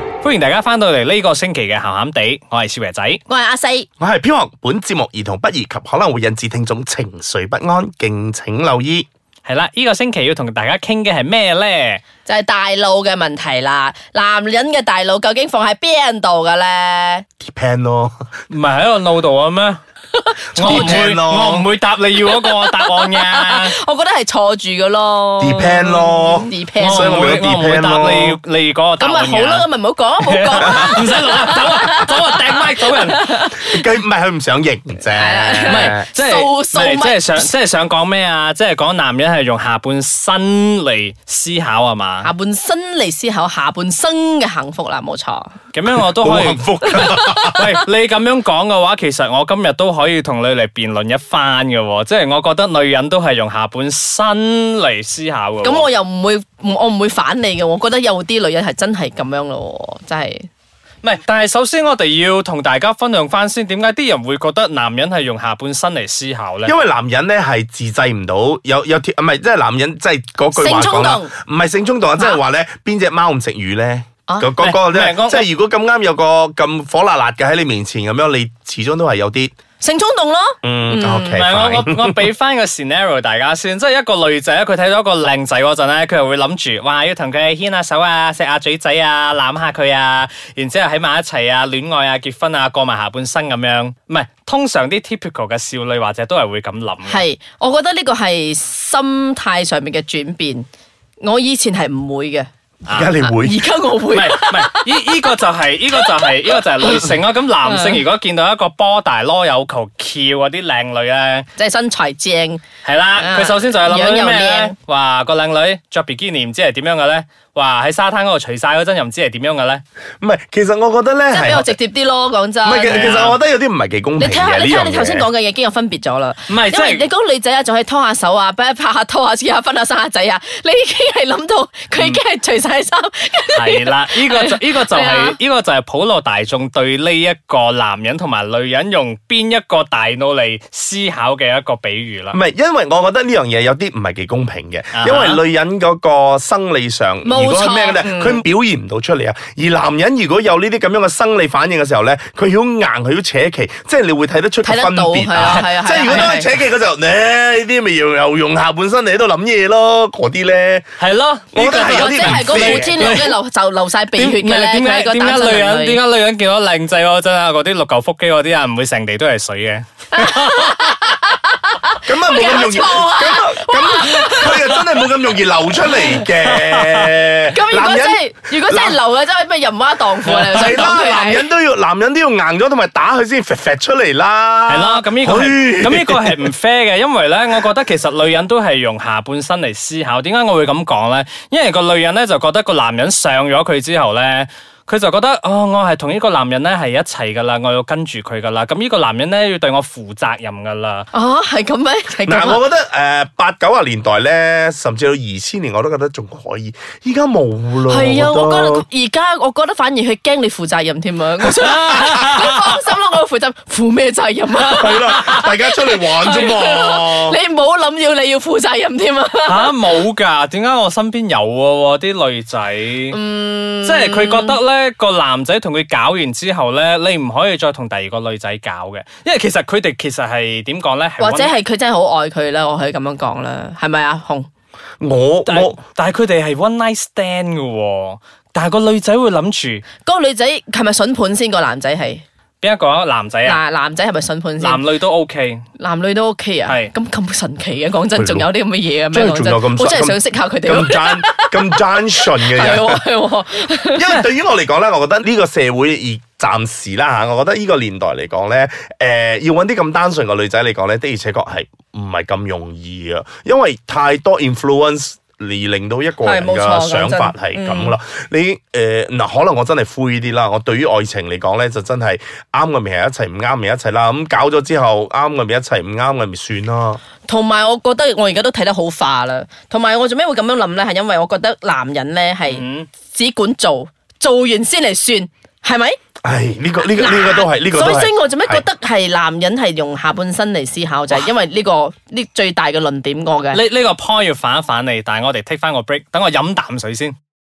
欢迎大家翻到嚟呢个星期嘅咸咸地，我系少爷仔。我系阿四，系我係飄學，本節目兒童不宜及可能會引致聽眾情緒不安，敬請留意。系啦，呢、個个星期要同大家倾嘅系咩呢？ 就系大脑嘅问题啦。男人嘅大脑究竟放喺边度嘅咧？ depend 咯，唔系喺個腦度啊咩？我唔會， Depend 咯我唔會答你要嗰個答案㗎。我覺得係坐住嘅咯 Depend 咯哦 depend 我所以啊唔我咪會，有我唔會 depend 答咯你要你嗰個答咁咪案好啦，咁㗎。咪唔好講，唔好 講啦。唔使攞啦，走啊，走啊，掟麥 走人。佢唔係佢唔想型啫，唔係，即係掃唔掃係麥即係想即係想講咩啊？即係講男人係用下半身嚟思考啊嘛。下半身嚟思考下半生嘅幸福啦，冇錯。咁樣我都好啊可以幸。福啊㗎。喂，你咁樣講嘅話，其實我今日都可以同你嚟辯論一番嘅喎。即係我覺得女人都係用下半身嚟思考嘅喎。咁我又唔會，唔我唔會反你嘅。我覺得有啲女人係真係咁樣咯，真係。唔係，但係首先我哋要同大家分享翻先，點解啲人會覺得男人係用下半身嚟思考咧因？為男人咧係自制唔到，有有條唔係即係男人即係嗰句話性講衝啦動，唔係性衝動啊，即係話咧邊只貓唔食魚咧？啊嗰嗰嗰個唔係咧我即係如果咁啱有個咁火辣辣嘅喺你面前咁樣，你始終都係有啲性衝動咯，嗯 OK 唔係 fine 我我我 俾翻個 scenario 大家先，即係一個女仔，佢睇到一個靚仔嗰陣咧，佢又會諗住，哇，要同佢牽下手啊，錫下嘴仔啊，攬下佢啊，然之後喺埋一齊啊，戀愛啊，結婚啊，過埋下半生咁樣。唔係，通常啲 typical 嘅少女或者都係會咁諗嘅。係我覺得呢個係心態上面嘅轉變。我以前係唔會嘅，而家你會而家我唔會。係唔係，依依個就係依個就係依個就係女性咯。咁男性如果見到一個波大囉柚球翹嗰啲靚女咧，即係身材正，係啦，啊佢首先就係諗到啲咩樣又咧靚？哇，個靚女着 bikini 唔知係點樣嘅咧？哇，喺沙灘嗰度除晒嗰陣又唔知係點樣嘅 咧？唔係，其實我覺得咧即係比較係直接啲咯。講真，啊唔係其實其實我覺得有啲唔係幾公你平睇下，嘅呢你睇下樣你頭先嘢講。嘅嘢已經有分別咗啦。唔係因即為係你嗰個女仔啊，仲係拖下手啊， 拍拍下拖下、試下分下生下仔啊，你已經係諗到佢已嗯經係除晒衫，係啦，呢個就呢個就係係啊呢個就係普羅大眾對呢一個男人同埋女人用邊一個大腦嚟思考嘅一個比喻啦啊唔。係，因為我覺得呢樣嘢有啲唔係幾公平嘅啊哈，因為女人嗰個生理上，如冇果係咩嘅咧錯，嗯佢表現唔到出嚟啊。而男人如果有呢啲咁樣嘅生理反應嘅時候咧，佢好硬，佢好扯旗，即係你會睇得出個睇得分到別係啊係啊即係如果係啊當係啊啊佢扯旗嗰時候，咧呢啲咪又又用下半身嚟喺度諗嘢咯，嗰啲咧，係咯，我呢覺得個就 係有或啲者唔係個 fair 褲嘅尖流流就流晒鼻血嘅咧。點解佢係個點單解身女人女點解女人見到靚仔嗰陣啊，嗰啲六嚿腹肌嗰啲啊，唔會成地都係水嘅。咁啊冇咁容易，搞錯啊咁啊咁佢又真係冇咁容易流出嚟嘅。咁如果男人真係如果真係流嘅，真係咩淫娃蕩婦啊？你想係講啦，佢男係人都要男人都要硬咗，同埋打佢先肥肥出嚟啦。哎係啦，咁呢個係唉咁呢個係唔 fair 嘅，因為咧，我覺得其實女人都係用下半身嚟思考。點解我會咁講咧？因為個女人咧就覺得個男人上咗佢之後咧。佢就覺得哦，我係同呢個男人咧係一齊噶啦，我要跟住佢噶啦，咁呢個男人咧要對我負責任噶啦。啊，係咁咩？係咁嗱，啊我覺得誒八九啊年代咧，甚至到二千年我都覺得仲可以，依家冇啦。係啊，我覺覺得得而家我覺得反而佢驚你負責任添啊！我想 你放心啦，我負責負咩責任啊？係啦，大家出嚟玩啫嘛。你唔好諗要你要負責任添啊！吓冇㗎，點解我身邊有嘅喎啲女仔？即係佢覺得咧個男仔同佢搞完之後咧，你唔可以再同第二個女仔搞嘅，因為其實佢哋其實係點講咧，係或者溫係佢真係好愛佢啦，我可以咁樣講啦，係咪啊？紅我但係我但係佢哋係 one night stand 嘅喎，但係個女仔會諗住嗰個女仔係咪筍盤先？個男仔係邊一個啊男仔啊，嗱，男仔係咪筍盤男先？女都 OK。男女都 OK 啊，係咁咁神奇嘅，啊講係真，喎仲有啲咁嘅嘢嘅咩？真係講仲有咁真，我真係想識下佢哋咁 喎。單咁單純嘅係啊人。喎係喎，因為對於我嚟講咧，我覺得呢個社會而暫時啦嚇，我覺得呢個年代嚟講咧，誒、要揾啲咁單純嘅女仔嚟講咧，的而且確係唔係咁容易啊，因為太多 influence。而令到一個人係冇錯嘅想法講真嗯係咁啦，你誒嗱、可能我真係灰啲啦。我對於愛情嚟講咧，就真係啱嘅咪係一齊，唔啱咪一齊啦。咁搞咗之後，啱嘅咪一齊，唔啱嘅咪算啦。同埋我覺得我而家都睇得好化啦。同埋我做咩會咁樣諗咧？係嗯因為我覺得男人咧係只管做，做完先嚟算，係咪？唉，呢個呢個呢個都係呢個都所以係所以我做咩覺得係男人係用下半身嚟思考，就係因為呢個呢最大嘅論點我嘅呢。呢個 point 要反一反你，但係我哋 take 翻個 break，等我飲啖水先。